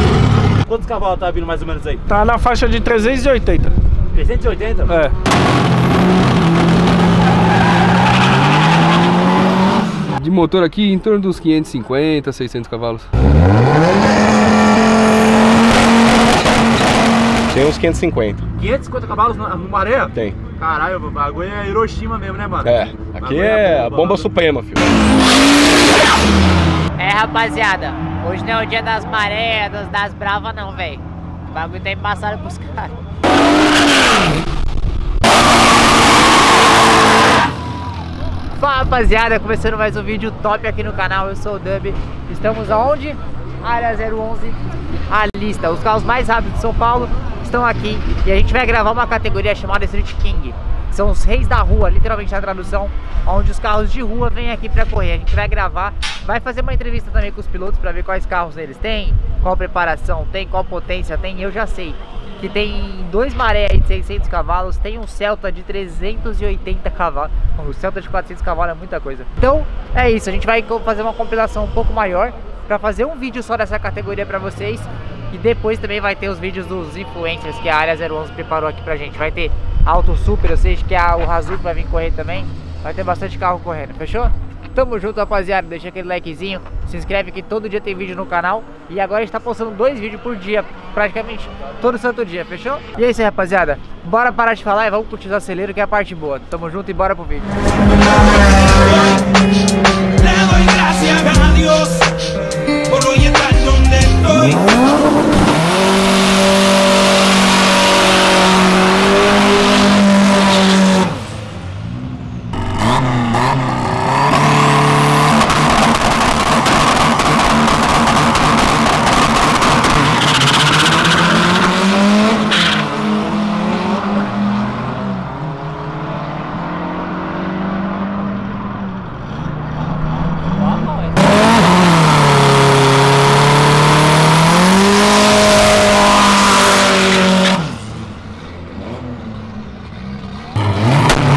Quantos cavalos tá vindo mais ou menos aí? Tá na faixa de 380. 380? É. De motor aqui em torno dos 550, 600 cavalos. Tem uns 550. 550 cavalos no, no maré? Tem. Caralho, o bagulho é Hiroshima mesmo, né, mano? É, aqui é a bomba suprema, filho. Rapaziada, hoje não é o dia das marés, das, das bravas não, velho. O bagulho tá embaçado pros caras. Fala, rapaziada, começando mais um vídeo top aqui no canal, eu sou o Dub. Estamos aonde? Área 011, a lista. Os carros mais rápidos de São Paulo estão aqui e a gente vai gravar uma categoria chamada Street King. São os reis da rua, literalmente a tradução, onde os carros de rua vêm aqui pra correr. A gente vai gravar, vai fazer uma entrevista também com os pilotos pra ver quais carros eles têm, qual preparação tem, qual potência tem, eu já sei que tem dois maré de 600 cavalos, tem um Celta de 380 cavalos. O Celta de 400 cavalos é muita coisa. Então, é isso, a gente vai fazer uma compilação um pouco maior para fazer um vídeo só dessa categoria para vocês. E depois também vai ter os vídeos dos influencers que a Área 011 preparou aqui pra gente. Vai ter Auto Super, ou seja, que a, o Razul vai vir correr também. Vai ter bastante carro correndo, fechou? Tamo junto, rapaziada. Deixa aquele likezinho. Se inscreve que todo dia tem vídeo no canal. E agora a gente tá postando dois vídeos por dia, praticamente todo santo dia, fechou? E é isso aí, rapaziada. Bora parar de falar e vamos curtir o acelero, que é a parte boa. Tamo junto e bora pro vídeo. Le